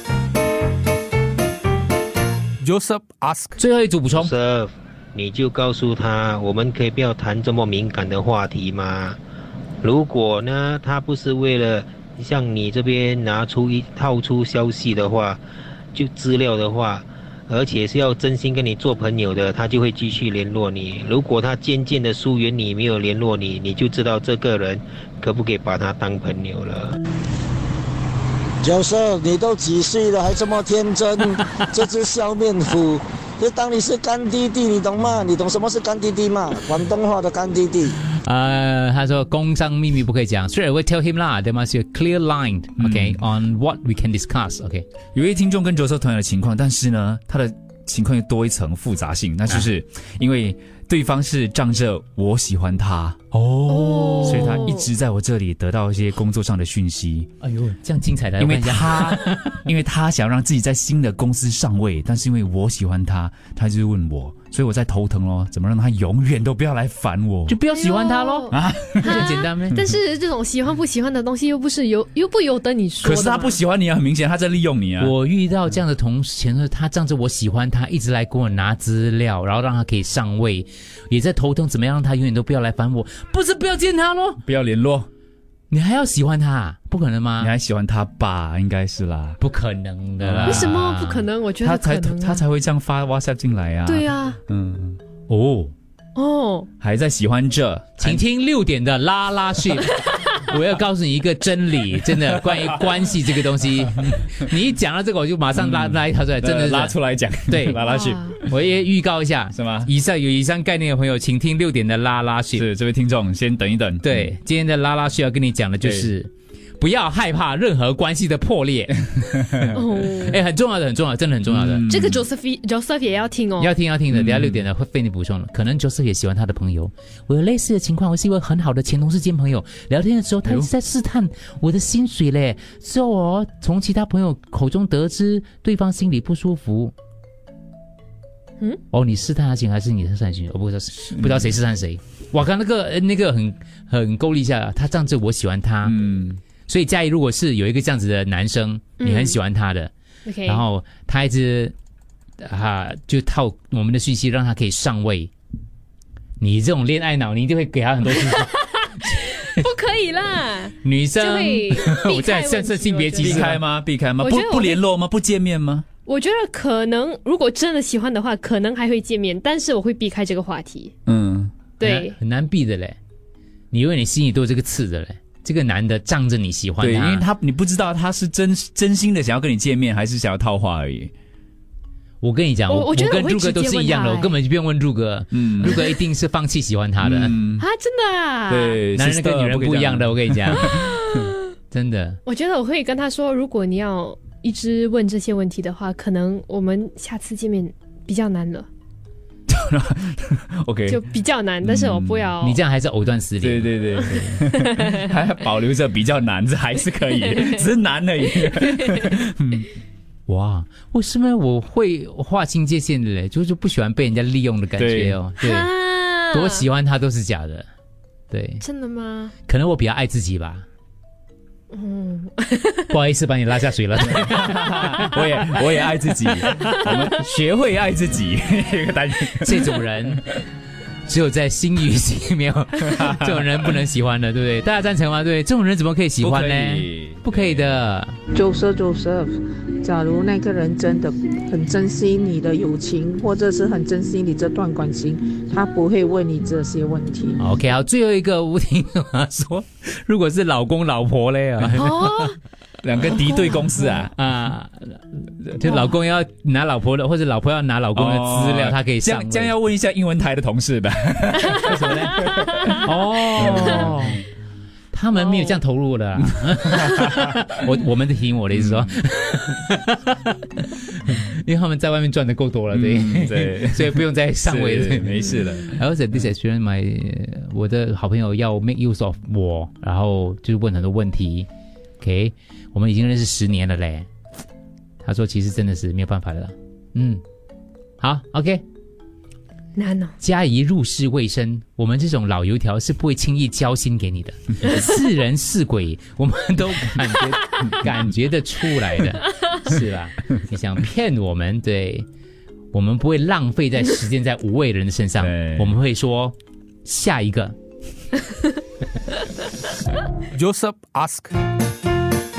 Joseph ask. 最后一组补 充，Joseph，你就告诉他，我们可以不要谈这么敏感的话题吗？如果呢，他不是为了向你这边拿出一套出消息的话，就资料的话，而且是要真心跟你做朋友的，他就会继续联络你。如果他渐渐的疏远你，没有联络你，你就知道这个人可不可以把他当朋友了。 Joseph，你都几岁了还这么天真？这只笑面虎，就当你是干弟弟，你懂吗？你懂什么是干弟弟吗？广东话的干弟弟。呃，他说工商秘密不可以讲，虽然我 tell him 啦，there must be a clear line, OK、on what we can discuss, OK。有一位听众跟 Joseph 同样的情况，但是呢，他的情况又多一层复杂性，那就是啊因为对方是仗着我喜欢他哦，所以他一直在我这里得到一些工作上的讯息。哎呦，这样精彩的，因为我看一下他，因为他想让自己在新的公司上位，但是因为我喜欢他，他就问我，所以我在头疼咯，怎么让他永远都不要来烦我？就不要喜欢他喽 啊，这么简单咩？但是这种喜欢不喜欢的东西，又不是由又不由得你说可的嘛。是他不喜欢你啊，很明显他在利用你啊。我遇到这样的同事，前任他仗着我喜欢他，一直来给我拿资料，然后让他可以上位，也在头疼怎么样让他永远都不要来烦我，不是不要见他喽？不要联络，你还要喜欢他？不可能吗？你还喜欢他吧？应该是啦，不可能的啦。为什么不可能？我觉得他才可能啊啊他才会这样发 WhatsApp 进来啊。对啊，嗯，哦，哦，还在喜欢这，请听六点的拉拉讯。 我要告诉你一个真理，真的，关于关系这个东西，你一讲到这个，我就马上拉、拉一条出来，真的是呃拉出来讲，对， 拉拉去讯。啊我也预告一下，什么？以上有以上概念的朋友，请听六点的拉拉讯。是，这位听众先等一等。对，今天的拉拉讯要跟你讲的就是，不要害怕任何关系的破裂。 哦，哎，很重要的，很重要，真的很重要的。这个 Joseph Joseph 也要听哦，要听要听的，等下六点的会被你补充了。可能 Joseph 也喜欢他的朋友，我有类似的情况，我是一位很好的前同事兼朋友。聊天的时候，他一直在试探我的薪水嘞。之后哦，从其他朋友口中得知对方心里不舒服。嗯，哦，你试探他行还是你试探他行？我不知道是，不知道谁试探谁。哇，刚那个呃那个很很勾了一下，他仗着我喜欢他，嗯，所以嘉怡如果是有一个这样子的男生，嗯你很喜欢他的， OK 然后他一直啊、就套我们的讯息，让他可以上位。你这种恋爱脑，你一定会给他很多讯息。不可以 啦，女生 就会避开我在算问题是性别歧避视开？吗？避开吗？我不觉得我不联络吗？不见面吗？我觉得可能如果真的喜欢的话，可能还会见面，但是我会避开这个话题。嗯，对，很难避的嘞。你以为你心里都有这个刺的嘞？这个男的仗着你喜欢对，因他，为他你不知道他是真真心的想要跟你见面，还是想要套话而已。我跟你讲，我我我觉得跟我会朱哥直接都是一样的，问他欸我根本就不用问朱哥，嗯，朱哥一定是放弃喜欢他的，啊，真的啊，嗯对，男人 sister，跟女人可以不一样这的，我跟你讲，真的。我觉得我会跟他说，如果你要一直问这些问题的话，可能我们下次见面比较 难了， OK，就比较难。但是我不要，嗯你这样还是藕断丝连，对对对 对，还保留着比较难，这还是可以，只是难而已。哇，为什么我会划清界限的嘞？就是不喜欢被人家利用的感觉哦。对，啊多喜欢他都是假的。对，真的吗？可能我比较爱自己吧。嗯，不好意思，把你拉下水了。 我也我也爱自己，我们学会爱自己这个单元。这种人只有在心与心 没有，这种人不能喜欢的，对不对？大家赞成吗？对，这种人怎么可以喜欢不可呢以？不可以的。 Joseph Joseph，假如那个人真的很珍惜你的友情，或者是很珍惜你这段感情，他不会问你这些问题。 OK，好，最后一个吴婷华说，如果是老公老婆嘞啊， 哦，两个敌对公司啊啊，就老公要拿老婆的，或者老婆要拿老公的资料，哦他可以这上样位。这样要问一下英文台的同事吧。 哦，他们没有这样投入的啦。哦我我们的听我的意思说， 因为他们在外面赚的够多了，对、嗯对 所以不用再上位是了，没事了。然后 this experience my 我的好朋友要 make use of 我，然后就是问很多问题。OK，我们已经认识十年了嘞。他说其实真的是没有办法了。嗯，好，OK，难哦。加以入世未深，我们这种老油条是不会轻易交心 给你的，是人是鬼，我们都感觉感觉得出 来的，是吧？你想骗我们，对，我们不会浪费在时间在无谓人的身上，我们会说下一个。 Joseph ask.